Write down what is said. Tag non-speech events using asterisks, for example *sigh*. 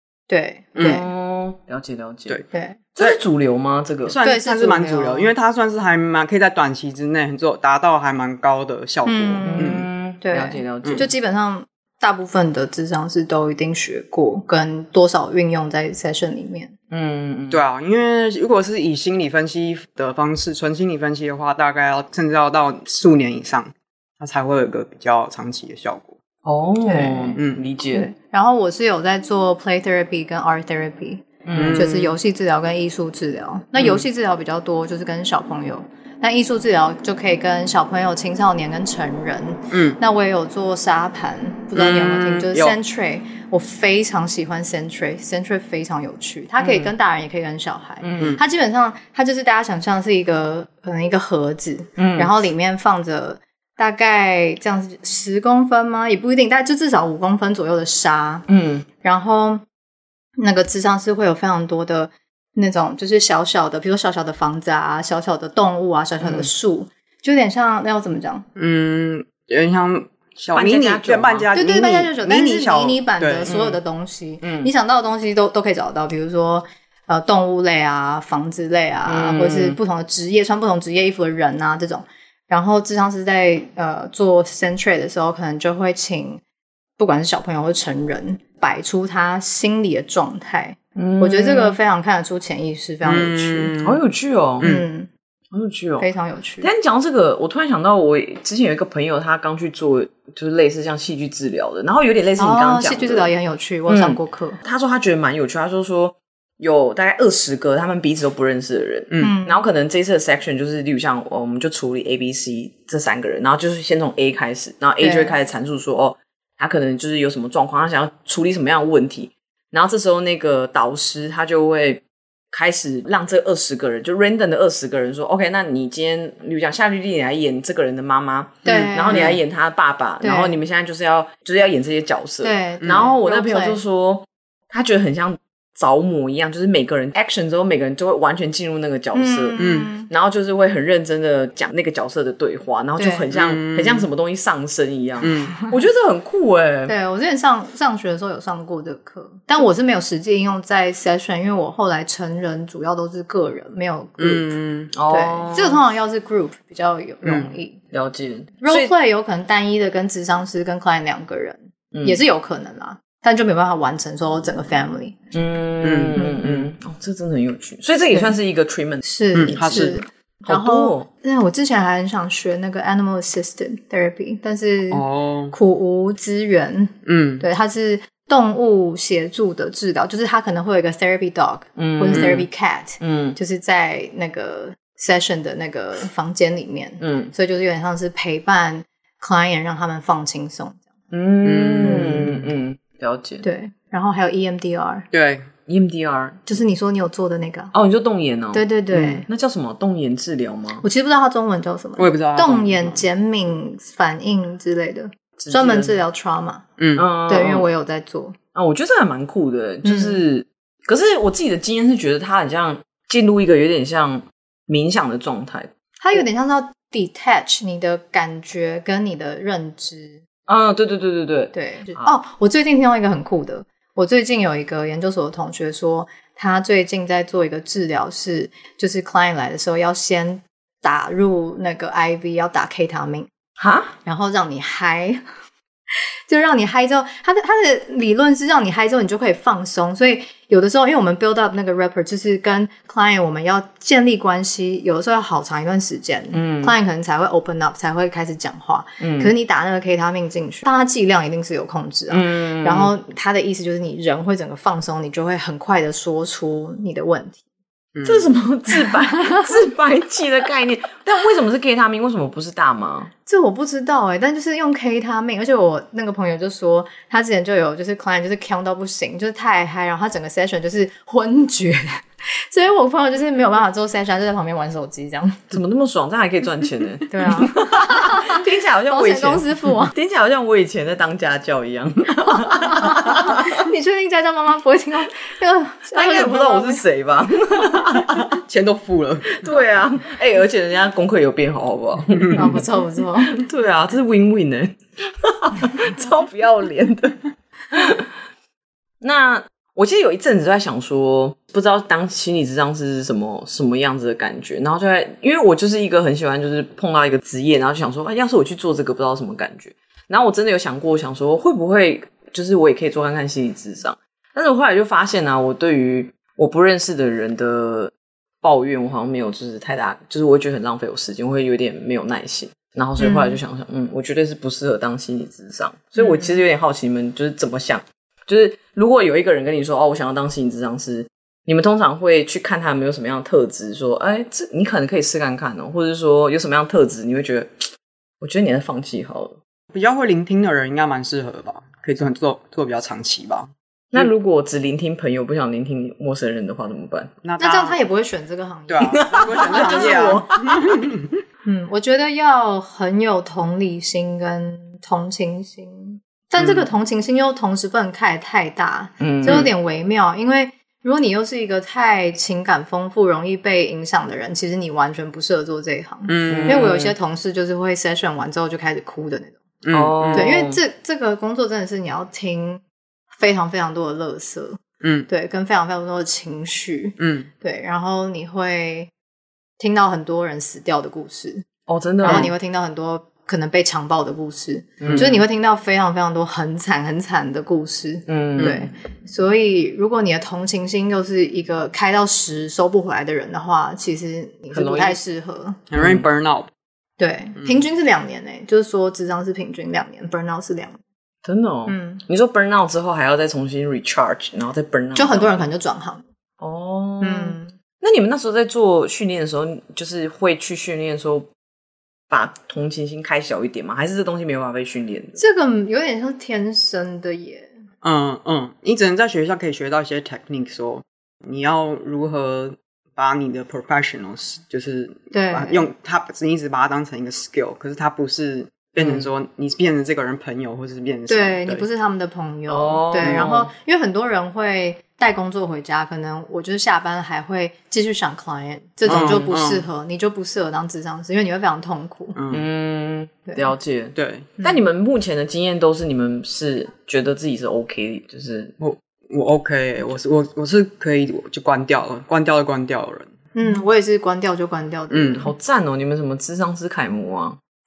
对，嗯对，哦，了解了解。对，对，这是主流吗？这个算对是算是蛮主主流流，因为它算是还蛮可以在短期之内做达到还蛮高的效果。嗯嗯，嗯，对了解了解。就基本上大部分的智商是都一定学过，跟多少运用在 session 里面。嗯，嗯对，啊，因为如果是以心理分析的方式，纯心理分析的话，大概要甚至要到数年以上，它才会有一个比较长期的效果。哦，嗯，嗯理解。然后我是有在做 play therapy 跟 art therapy，嗯就是游戏治疗跟艺术治疗。那游戏治疗比较多，就是跟小朋友；那艺术治疗就可以跟小朋友、青少年跟成人。嗯，那我也有做沙盘，不知道你有没有听？嗯就是有 Century，我非常喜欢 Century，Century 非常有趣，它可以跟大人也可以跟小孩。嗯它基本上它就是大家想象是一个可能一个盒子，嗯然后里面放着大概这样子十公分吗？也不一定，大概就至少五公分左右的沙，嗯然后那个智商是会有非常多的那种，就是小小的，比如说小小的房子啊，小小的动物啊，小小的树，就有点像那要怎么讲？嗯，有点像小扮迷家你家酒对吗半家对迷对，你大家就有，迷但是你是小迷你版的对所有的东西，嗯你想到的东西都都可以找到，比如说。呃，动物类啊，房子类啊，嗯或者是不同的职业穿不同职业衣服的人啊，这种。然后，智商是在呃做 century 的时候，可能就会请不管是小朋友或是成人，摆出他心理的状态。嗯我觉得这个非常看得出潜意识，非常有趣。嗯好有趣哦，嗯，好有趣哦。非常有趣。但你讲到这个，我突然想到，我之前有一个朋友，他刚去做就是类似像戏剧治疗的，然后有点类似你刚刚哦，讲戏的嗯剧治疗也很有趣，我有上过课。他说他觉得蛮有趣，他说说有大概二十个他们彼此都不认识的人，嗯然后可能这一次的 section 就是，例如像呃我们就处理 A、B、C 这三个人，然后就是先从 A 开始，然后 A 对就会开始阐述说，哦，他可能就是有什么状况，他想要处理什么样的问题，然后这时候那个导师他就会开始让这二十个人，就 random 的二十个人说，OK，那你今天，例如讲夏绿蒂，你来演这个人的妈妈，对嗯然后你来演他的爸爸，对然后你们现在就是要就是要演这些角色，对，然后我那 Role 朋友 play 就说，他觉得很像着魔一样，就是每个人 action 之后，每个人就会完全进入那个角色，嗯然后就是会很认真的讲那个角色的对话，然后就对很像、嗯很像什么东西上身一样。嗯我觉得这很酷哎、对我之前上上学的时候有上过这个课，但我是没有实际应用在 session，因为我后来成人主要都是个人，没有 group。嗯，对，哦，这个通常要是 group 比较有容易。了解，所 role 以 play 有可能单一的跟智商师跟 client 两个人、嗯也是有可能啦，但就没办法完成说整个 family。嗯嗯嗯，哦，这真的很有趣，所以这也算是一个 treatment，是、嗯它是是。好然多哦后，那我之前还很想学那个 animal assistant therapy，但是哦，苦无资源，嗯，对，它是动物协助的治疗，就是它可能会有一个 therapy dog 嗯或者 therapy cat，、嗯就是在那个 session 的那个房间里面，嗯所以就是有点像是陪伴 client 让他们放轻松，嗯嗯，了解。E 对。然后还有 E EMDR，对， EMDR，就是你说你有做的那个，哦，你就动眼哦，对对对，嗯那叫什么动眼治疗吗？我其实不知道它中文叫什么我，也不知道它怎么动眼减敏反应之类的，直接专门治疗 trauma，嗯嗯，对，因为我有在做，啊，我觉得这还蛮酷的，欸就是，嗯可是我自己的经验是觉得它很像进入一个有点像冥想的状态，它有点像是要 detach 你的感觉跟你的认知。啊，对对对对对，对，就啊哦，我最近听到一个很酷的，我最近有一个研究所的同学说，他最近在做一个治疗是，就是 client 来的时候要先打入那个 IV，要打 K 他命，哈，然后让你嗨。 *laughs* 就让你嗨之后，他的他的理论是让你嗨之后，你就可以放松。所以有的时候，因为我们 build up 那个 rapper，就是跟 client 我们要建立关系，有的时候要好长一段时间，嗯，client 可能才会 open up，才会开始讲话。嗯，可是你打那个 K 他命进去，它剂量一定是有控制啊。嗯，然后他的意思就是你人会整个放松，你就会很快的说出你的问题。嗯这是什 *laughs* 么自白自白剂的概念？但为什么是 K 他命？为什么不是大麻？这我不知道哎、但就是用 K 他命，而且我那个朋友就说，他之前就有就是 client 就是 c 到不行，就是太嗨，然后他整个 session 就是昏厥， *laughs* 所以我朋友就是没有办法做 session，他就在旁边玩手机这样。怎么那么爽？这样还可以赚钱 *laughs* 呢？对啊，听起来好像保我以险前。公司付啊 *laughs* 听起来好像我以前在当家教一 *laughs* 样，你确定家教妈妈不会听到？ *laughs* 那个他应该也不知道我是谁 *laughs* 吧？钱都付了，对啊，哎、而且人家功课有变好，好不 *laughs* 好？啊，不错不错。对啊，这是 win win 呢、超不要脸的。那我记得有一阵子在想说，不知道当心理智商是什么什么样子的感觉，然后就在因为我就是一个很喜欢就是碰到一个职业，然后就想说，啊，要是我去做这个，不知道什么感觉。然后我真的有想过，想说会不会就是我也可以做看看心理智商，但是我后来就发现啊，我对于我不认识的人的抱怨，我好像没有就是太大，就是我会觉得很浪费我时间，我会有点没有耐心。然后所以后来就想想，嗯我绝对是不适合当心理智商。所以我其实有点好奇你们就是怎么想，就是如果有一个人跟你说哦，我想要当心理智商师，你们通常会去看他有没有什么样的特质，说哎，这你可能可以试看看哦，或者说有什么样的特质，你会觉得，我觉得你在放弃好了。比较会聆听的人应该蛮适合吧，可以做做做比较长期吧。那如果只聆听朋友，不想聆听陌生人的话，怎么办？那那这样他他也不会选这个行业。对啊，他不 *laughs* 会选这行业啊，嗯，我觉得要很有同理心跟同情心，但这个同情心又同时不能开得太大，嗯这有点微妙。因为如果你又是一个太情感丰富、容易被影响的人，其实你完全不适合做这一行。因 *laughs* 嗯为我有一些同事就是会 session 完之后就开始哭的那种。嗯哦对，因为这这个工作真的是你要听非常非常多的乐色，嗯对，跟非常非常多的情绪，嗯对，然后你会听到很多人死掉的故事，哦，真的、哦，然后你会听到很多可能被强暴的故事，嗯就是你会听到非常非常多很惨很惨的故事。嗯，对，所以如果你的同情心又是一个开到十收不回来的人的话，其实你是很容不易嗯太适合。很容易 burn out。对，平均是两年诶、就是说智商是平均两年，burnout 是两年。真的、哦，嗯，你说 burn out 之后还要再重新 recharge，然后再 burn out，就很多人可能就转行。哦，嗯，嗯，那你们那时候在做训练的时候，就是会去训练说把同情心开小一点吗？还是这东西没有办法被训练的？这个有点像天生的耶。嗯嗯，你只能在学校可以学到一些 technique，说你要如何把你的 professionals，就是对把用它，你一直把它当成一个 skill，可是它不是变成说你变成这个人朋友，或是变成什么嗯对你不是他们的朋友，哦对，然后因为很多人会带工作回家，可能我就是下班还会继续想 client，这种嗯就不适合，你就不适合当智商师，因为你会非常痛苦。嗯嗯，对了解。对，那你们目前的经验都是你们是觉得自己是 OK，就是嗯我 OK，我是我我是可以我就关掉了，关掉就关掉的人。嗯，我也是关掉就关掉的。嗯，好赞哦！你们什么智商师楷模啊？